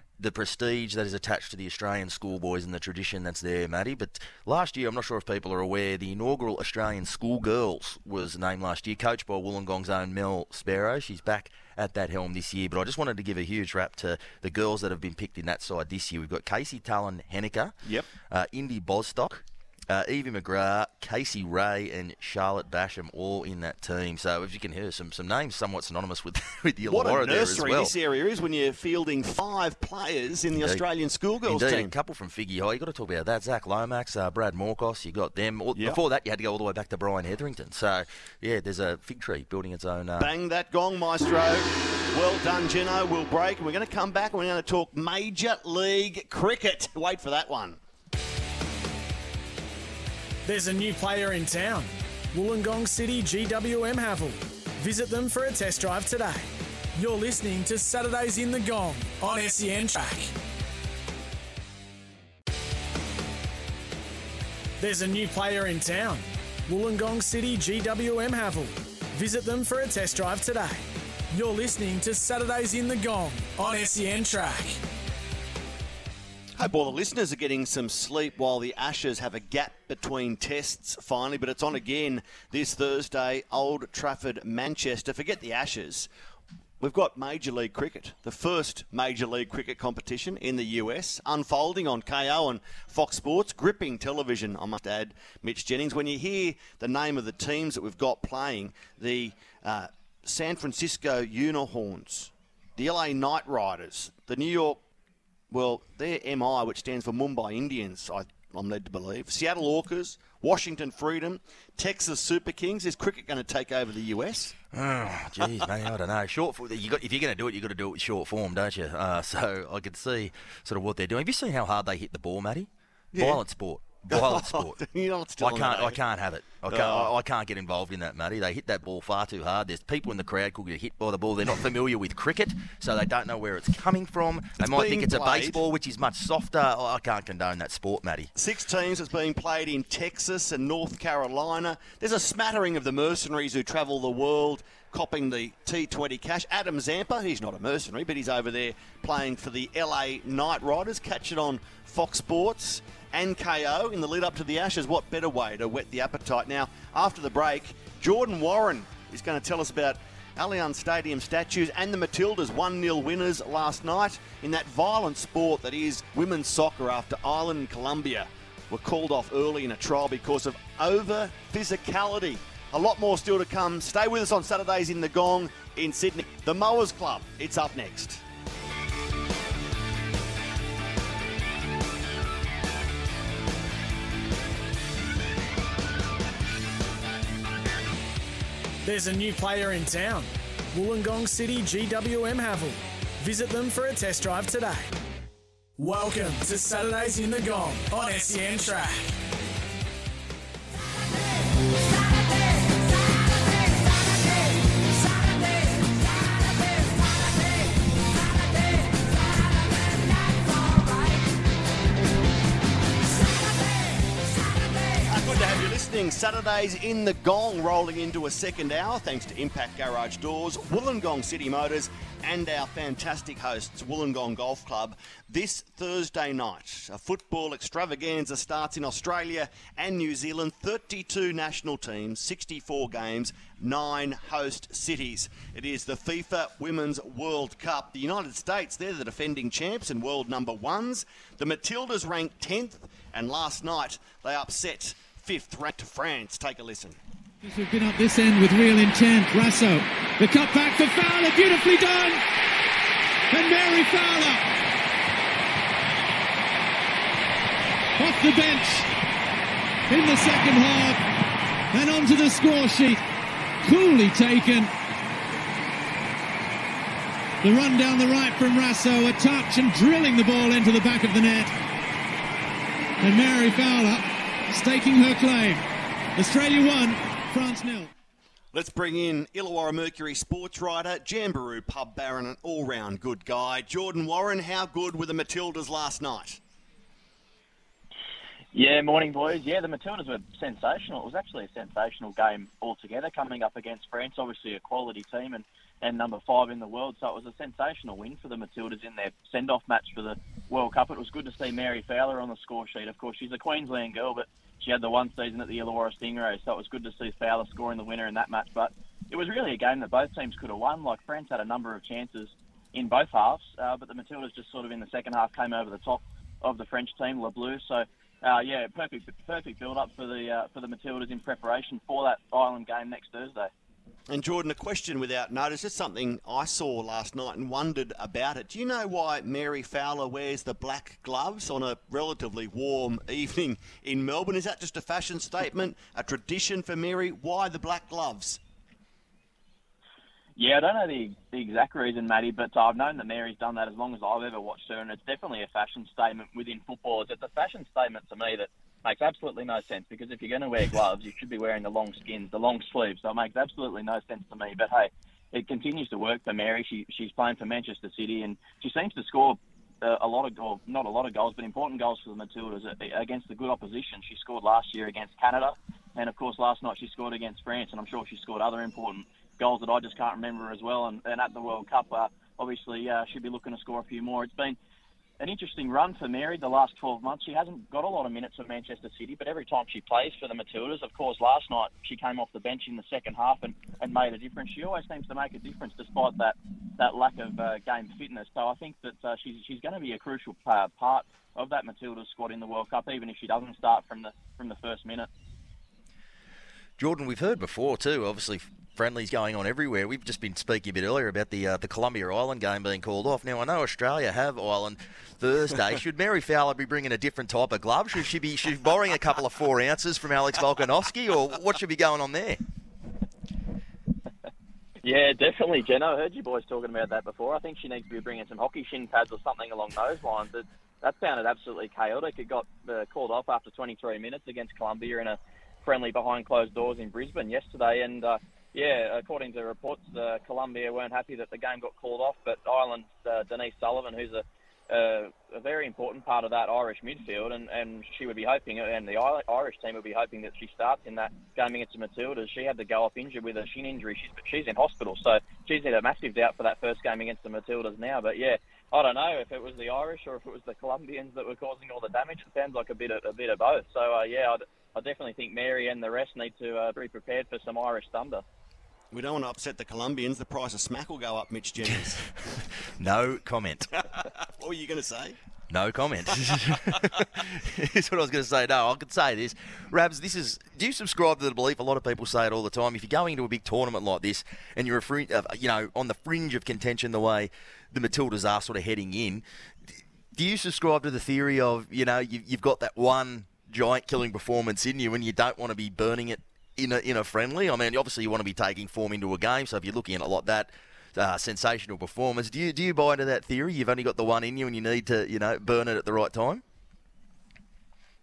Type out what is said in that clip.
the prestige that is attached to the Australian schoolboys and the tradition that's there, Matty. But last year, I'm not sure if people are aware, the inaugural Australian schoolgirls was named last year, coached by Wollongong's own Mel Sparrow. She's back at that helm this year. But I just wanted to give a huge rap to the girls that have been picked in that side this year. We've got Casey Talon Henniker, Yep. uh, Indy Bostock, uh, Evie McGrath, Casey Ray, and Charlotte Basham all in that team. So if you can hear some some names somewhat synonymous with with the What Illawarra a nursery well. this area is when you're fielding five players in the Indeed. Australian schoolgirls Indeed, team. a couple from Figgy High. you got to talk about that. Zac Lomax, uh, Brad Morkos, you got them. Yep. Before that, you had to go all the way back to Brian Hetherington. So, yeah, there's a fig tree building its own. Uh, Bang that gong, maestro. Well done, Geno. We'll break we're going to come back and we're going to talk Major League Cricket. Wait for that one. There's a new player in town. Wollongong City GWM Haval. Visit them for a test drive today. You're listening to Saturdays in the Gong on SEN Track. There's a new player in town. Wollongong City GWM Haval. Visit them for a test drive today. You're listening to Saturdays in the Gong on SEN Track. Hope all the listeners are getting some sleep while the Ashes have a gap between tests finally, but it's on again this Thursday, Old Trafford, Manchester. Forget the Ashes. We've got Major League Cricket, the first Major League Cricket competition in the US, unfolding on Kayo and Fox Sports, gripping television, I must add, Mitch Jennings. When you hear the name of the teams that we've got playing, the uh, San Francisco Unicorns, the LA Knight Riders, the New York well, their MI, which stands for Mumbai Indians, I, I'm led to believe. Seattle Orcas, Washington Freedom, Texas Super Kings. Is cricket going to take over the US? Oh, jeez, mate, I don't know. Short, form, you got if you're going to do it, you've got to do it with short form, don't you? Uh, so I could see sort of what they're doing. Have you seen how hard they hit the ball, Matty? Yeah. Violent sport. Violent sport. You're not I can't. I can't have it. I can't. Oh. I, I can't get involved in that, Matty. They hit that ball far too hard. There's people in the crowd who get hit by the ball. They're not familiar with cricket, so they don't know where it's coming from. They It's might think it's played. a baseball, which is much softer. Oh, I can't condone that sport, Matty. Six teams that's being played in Texas and North Carolina. There's a smattering of the mercenaries who travel the world copping the T20 cash. Adam Zampa, he's not a mercenary, but he's over there playing for the LA Knight Riders. Catch it on Fox Sports and Kayo in the lead up to the Ashes. What better way to whet the appetite? Now, after the break, Jordan Warren is going to tell us about Allianz Stadium statues and the Matildas 1 0 winners last night in that violent sport that is women's soccer after Ireland and Colombia were called off early in a trial because of over physicality. A lot more still to come. Stay with us on Saturdays in the Gong in Sydney. The Mowers Club, it's up next. There's a new player in town. Wollongong City GWM Haval. Visit them for a test drive today. Welcome to Saturdays in the Gong on SEN Track. Saturdays in the Gong rolling into a second hour thanks to Impact Garage Doors, Wollongong City Motors, and our fantastic hosts, Wollongong Golf Club. This Thursday night, a football extravaganza starts in Australia and New Zealand. 32 national teams, 64 games, nine host cities. It is the FIFA Women's World Cup. The United States, they're the defending champs and world number ones. The Matildas ranked 10th, and last night they upset fifth threat to France. Take a listen. We've been up this end with real intent. Raso, the cut back for Fowler, beautifully done. And Mary Fowler off the bench in the second half and onto the score sheet. Coolly taken. The run down the right from Raso, a touch and drilling the ball into the back of the net. And Mary Fowler staking her claim. Australia won, France nil. Let's bring in Illawarra Mercury sports writer, Jamberoo pub baron, and all-round good guy, Jordan Warren. How good were the Matildas last night? Yeah, morning, boys. Yeah, the Matildas were sensational. It was actually a sensational game altogether, coming up against France, obviously a quality team and, and number five in the world. So it was a sensational win for the Matildas in their send-off match for the World Cup. It was good to see Mary Fowler on the score sheet. Of course, she's a Queensland girl, but she had the one season at the Illawarra Stingrays, so it was good to see Fowler scoring the winner in that match. But it was really a game that both teams could have won. Like France had a number of chances in both halves, uh, but the Matildas just sort of in the second half came over the top of the French team, Le Bleu. So uh, yeah, perfect perfect build up for the uh, for the Matildas in preparation for that Ireland game next Thursday. And Jordan, a question without notice. Just something I saw last night and wondered about it. Do you know why Mary Fowler wears the black gloves on a relatively warm evening in Melbourne? Is that just a fashion statement, a tradition for Mary? Why the black gloves? Yeah, I don't know the, the exact reason, Matty, but I've known that Mary's done that as long as I've ever watched her, and it's definitely a fashion statement within football. It's a fashion statement to me that makes absolutely no sense because if you're going to wear gloves, you should be wearing the long skins, the long sleeves. So it makes absolutely no sense to me. But hey, it continues to work for Mary. She she's playing for Manchester City, and she seems to score uh, a lot of or not a lot of goals, but important goals for the Matildas against the good opposition. She scored last year against Canada, and of course last night she scored against France, and I'm sure she scored other important goals that I just can't remember as well. And, and at the World Cup, uh, obviously uh, she'll be looking to score a few more. It's been an interesting run for Mary the last 12 months. She hasn't got a lot of minutes for Manchester City, but every time she plays for the Matildas, of course, last night she came off the bench in the second half and, and made a difference. She always seems to make a difference despite that, that lack of uh, game fitness. So I think that uh, she's, she's going to be a crucial uh, part of that Matildas squad in the World Cup, even if she doesn't start from the from the first minute. Jordan, we've heard before too. Obviously, friendlies going on everywhere. We've just been speaking a bit earlier about the uh, the Colombia Ireland game being called off. Now I know Australia have Ireland Thursday. Should Mary Fowler be bringing a different type of glove? Should she be should she borrowing a couple of four ounces from Alex Volkanovski, or what should be going on there? Yeah, definitely, Jenna. I heard you boys talking about that before. I think she needs to be bringing some hockey shin pads or something along those lines. It, that sounded absolutely chaotic. It got uh, called off after 23 minutes against Colombia in a friendly behind closed doors in Brisbane yesterday, and uh, yeah, according to reports, uh, Colombia weren't happy that the game got called off, but Ireland's uh, Denise Sullivan, who's a, uh, a very important part of that Irish midfield, and, and she would be hoping, and the Irish team would be hoping that she starts in that game against the Matildas. She had to go off injured with a shin injury. She's she's in hospital, so she's in a massive doubt for that first game against the Matildas now. But yeah, I don't know if it was the Irish or if it was the Colombians that were causing all the damage. It sounds like a bit of, a bit of both. So uh, yeah, I'd, I definitely think Mary and the rest need to uh, be prepared for some Irish thunder. We don't want to upset the Colombians. The price of smack will go up, Mitch Jennings. no comment. what were you going to say? No comment. That's what I was going to say. No, I could say this. Rabs, this is. Do you subscribe to the belief? A lot of people say it all the time. If you're going into a big tournament like this and you're a fr- uh, you know on the fringe of contention, the way the Matildas are sort of heading in, do you subscribe to the theory of you know you, you've got that one giant killing performance in you and you don't want to be burning it in a, in a friendly? I mean, obviously you want to be taking form into a game, so if you're looking at a lot that, uh, sensational performance. Do you do you buy into that theory? You've only got the one in you, and you need to you know burn it at the right time.